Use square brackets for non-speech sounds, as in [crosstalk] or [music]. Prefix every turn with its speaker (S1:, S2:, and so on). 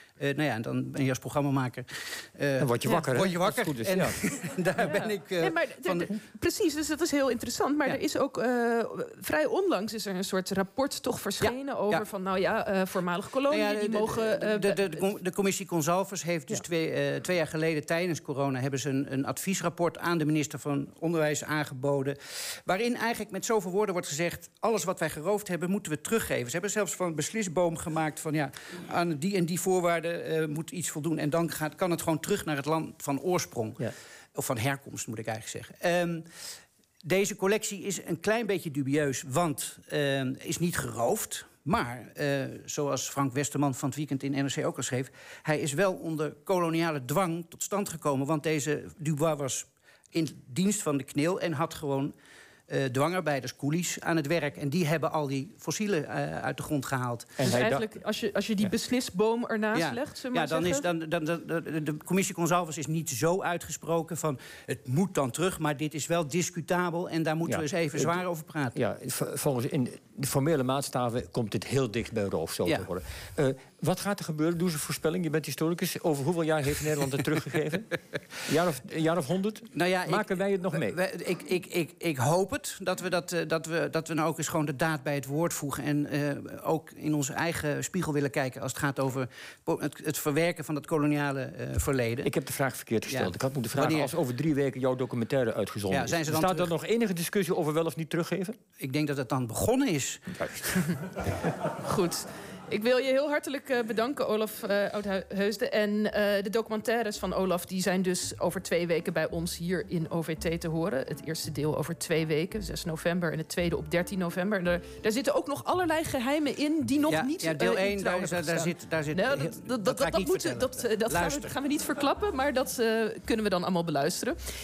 S1: Uh, nou ja, en dan ben je als programmamaker.
S2: Uh, dan word je wakker.
S1: Word je wakker.
S2: Goed is,
S1: en
S2: ja. [laughs]
S1: daar ben ik. Uh,
S3: nee, maar
S1: van de...
S3: Precies, dus dat is heel interessant. Maar er is ook vrij onlangs is er een soort rapport toch verschenen over van nou ja, voormalige koloniën
S1: nou
S3: die mogen.
S1: De, de, de, de, commissie Consalvers heeft dus twee, twee jaar geleden tijdens corona hebben ze een, een adviesrapport aan de minister van Onderwijs aangeboden. Waarin eigenlijk met zoveel woorden wordt gezegd: alles wat wij geroofd hebben, moeten we teruggeven. Ze hebben zelfs van een beslisboom gemaakt van ja, aan die en die voorwaarden uh, moet iets voldoen. En dan gaat, kan het gewoon terug naar het land van oorsprong. Ja. Of van herkomst, moet ik eigenlijk zeggen. Um, deze collectie is een klein beetje dubieus, want uh, is niet geroofd. Maar, uh, zoals Frank Westerman van het weekend in NRC ook al schreef... hij is wel onder koloniale dwang tot stand gekomen. Want deze Dubois was in dienst van de kneel en had gewoon uh, dwangarbeiders, coolies aan het werk. En die hebben al die fossielen uh, uit de grond gehaald.
S3: En dus eigenlijk, als je, als je die ja. beslisboom ernaast
S1: ja.
S3: legt,
S1: ja, dan
S3: zeggen?
S1: is dan, dan, dan, de, de commissie Consalvus is niet zo uitgesproken van het moet dan terug, maar dit is wel discutabel en daar moeten ja. we eens even zwaar over praten.
S2: Ja, volgens in de formele maatstaven komt dit heel dicht bij roof zo te worden. Uh, wat gaat er gebeuren? Doe ze een voorspelling. Je bent historicus. Over hoeveel jaar heeft Nederland het teruggegeven? Een [laughs] jaar of, een jaar of honderd?
S1: Nou ja,
S2: Maken
S1: ik,
S2: wij het nog mee?
S1: Wij, ik, ik, ik, ik hoop het. Dat we, dat, dat, we, dat we nou ook eens gewoon de daad bij het woord voegen. En uh, ook in onze eigen spiegel willen kijken... als het gaat over het, het verwerken van het koloniale uh, verleden.
S2: Ik heb de vraag verkeerd gesteld. Ja. Ik had moeten vragen Wanneer? als over drie weken jouw documentaire uitgezonden ja, zijn ze is. Dan Staat terug? er nog enige discussie over wel of niet teruggeven?
S1: Ik denk dat het dan begonnen is.
S2: Juist. [laughs]
S3: Goed. Ik wil je heel hartelijk uh, bedanken, Olaf uh, Oudheusden. En uh, de documentaires van Olaf die zijn dus over twee weken bij ons hier in OVT te horen. Het eerste deel over twee weken, 6 november, en het tweede op 13 november. En daar, daar zitten ook nog allerlei geheimen in die nog
S1: ja,
S3: niet.
S1: Ja, deel 1, daar, daar, daar, zit. Daar zit
S3: nou, dat, dat, dat, dat, moet, dat, dat gaan, we, gaan, we, niet verklappen, maar dat kunnen we dan allemaal beluisteren.